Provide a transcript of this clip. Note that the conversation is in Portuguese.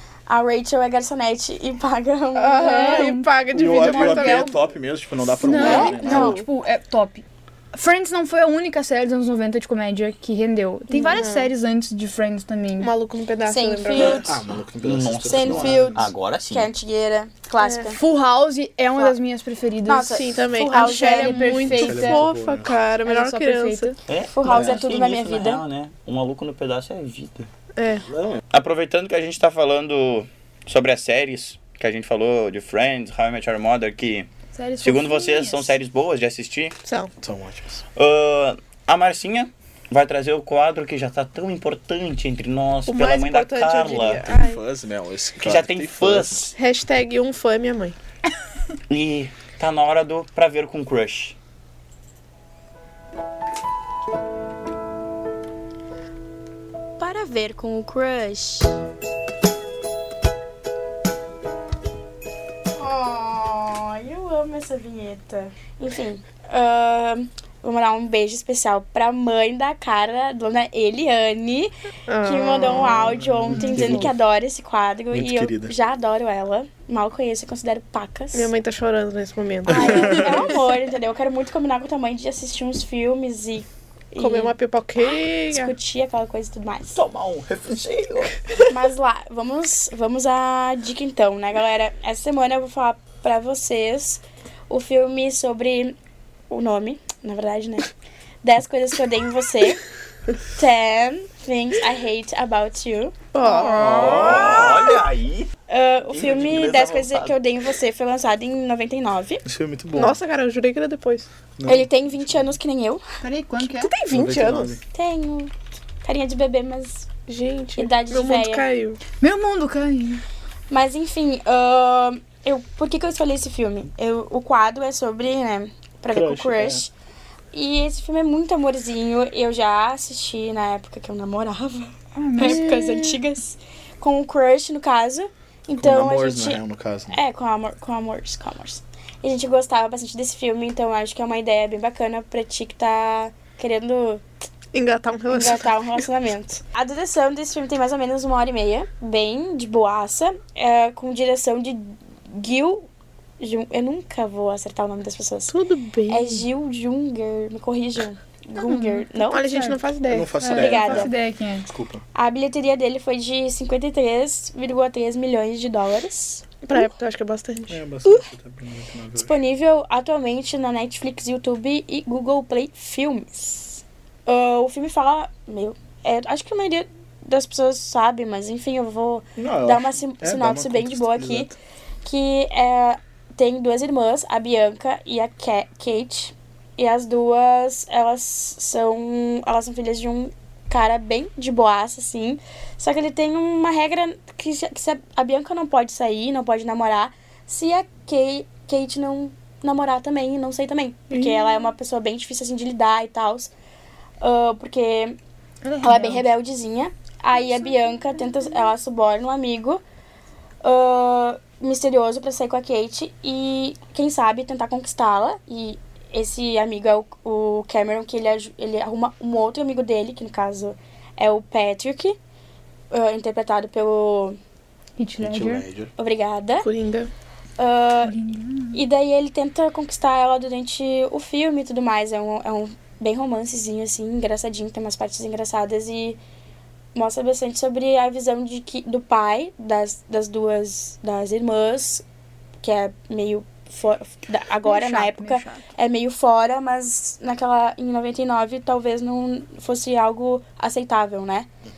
a Rachel é garçonete e paga um. Ah, Aham, Não. e paga, E divide o o AP é apartamento. top mesmo, tipo, não dá pra um Não, lado, né? não, tipo, é top. Friends não foi a única série dos anos 90 de comédia que rendeu. Tem várias séries antes de Friends também. O maluco no pedaço, Sem lembra? fio. Ah, maluco, não precisa Nossa assistir, não. Senhora. Agora sim. Que é antigueira, clássica. Full House é uma das minhas preferidas. Nossa, Sim, também. Full A House Michelle é né? é muito perfeita. fofa, cara. Ela é Melhor só criança. perfeita. É, Full House eu é tudo achei na minha isso, vida. real, né? Um maluco no pedaço é vida. É. Aproveitando que a gente tá falando sobre as séries, que a gente falou de Friends, How I Met Your Mother, que, Séries segundo fofinhas. vocês, são séries boas de assistir. São. São ótimos. Ah, a Marcinha vai trazer o quadro que já tá tão importante entre nós, O pela mais mãe da importante, eu Carla, diria. Tem Ai. fãs, meu, esse que cara já tem né? fãs. Hashtag um fã é minha mãe. E tá na hora do pra ver com crush. É. Para ver com o crush. Oh, eu amo essa vinheta. Enfim, ahn, Vou mandar um beijo especial pra mãe da cara, dona Eliane, que me mandou um áudio Ah, ontem dizendo querida. que adora esse quadro. Muito e querida. eu já adoro ela. Mal conheço e considero pacas. Minha mãe tá chorando nesse momento. Ai, é um amor, entendeu? Eu quero muito combinar com o tamanho de assistir uns filmes e, e Comer uma pipoquinha. discutir aquela coisa e tudo mais. Tomar um refrigerio. Mas lá, vamos, vamos à dica então, né, galera? Essa semana eu vou falar pra vocês o filme sobre o nome, na verdade, né? 10 coisas que eu odeio em você. 10 things I hate about you. Ó, Olha aí. Ah, Ih, tá o de filme inglês 10 coisas avançado. que eu odeio em você foi lançado em 99. Esse filme é muito bom. Nossa, cara, eu jurei que era depois. Não. Ele tem 20 anos que nem eu. Peraí, quando que é? Tu tem 20 99. anos? Tenho carinha de bebê, mas Gente, Idade meu de mundo véia. caiu. Meu mundo caiu. Mas enfim, ahn, eu, por que, que eu escolhi esse filme? Eu, o quadro é sobre, né, pra ver com o Crush, é. crush. E esse filme é muito amorzinho. Eu já assisti na época que eu namorava, Ah, épocas antigas, com o crush, no caso. Então com a amores, né? gente. na real, no caso. É, com amor, com amores, com amores. E a gente gostava bastante desse filme, então eu acho que é uma ideia bem bacana pra ti que tá querendo Engatar um relacionamento. engatar um relacionamento. A duração desse filme tem mais ou menos uma hora e meia, bem de boaça, é, com direção de Gil. Jun- Eu nunca vou acertar o nome das pessoas. Tudo bem. É Gil Junger, me corrijam. Junger, não? Hum, Olha, gente, não faz Eu ideia. não faço É, ideia. Obrigada. Não faço ideia quem é. Desculpa. A bilheteria dele foi de 53,3 milhões de dólares. Pra época, eu acho que é bastante. É, Uh. bastante. tá bem, 99. Disponível atualmente na Netflix, YouTube e Google Play Filmes. Ah, o filme fala. Meu. é, acho que a maioria das pessoas sabe, mas enfim, eu vou Não, eu dá acho- uma sim- é, dá sinopse uma bem de boa aqui. contextualizada. Que é, tem duas irmãs, a Bianca e a Ca- Kate. E as duas, elas são. Elas são filhas de um cara bem de boaça, assim. Só que ele tem uma regra que, se- que se a, a Bianca não pode sair, não pode namorar, se a Kay, Kate não namorar também, não sei também. Porque ela é uma pessoa bem difícil assim de lidar e tal. porque ela é bem rebeldezinha. Aí a Bianca tenta. Ela suborna um amigo ah, misterioso pra sair com a Kate e, quem sabe, tentar conquistá-la. E esse amigo é o, o Cameron, que ele, aju- ele arruma um outro amigo dele, que no caso é o Patrick, ah, interpretado pelo. Heath Heath Ledger. Ledger. Obrigada. Coringa. Ah, e daí ele tenta conquistar ela durante o filme e tudo mais. É um, é um bem romancezinho, assim, engraçadinho, tem umas partes engraçadas e mostra bastante sobre a visão de que, do pai das, das duas das irmãs, que é meio fo- da- agora Meio na chato, época meio chato. é meio fora, mas naquela em 99 talvez não fosse algo aceitável, né?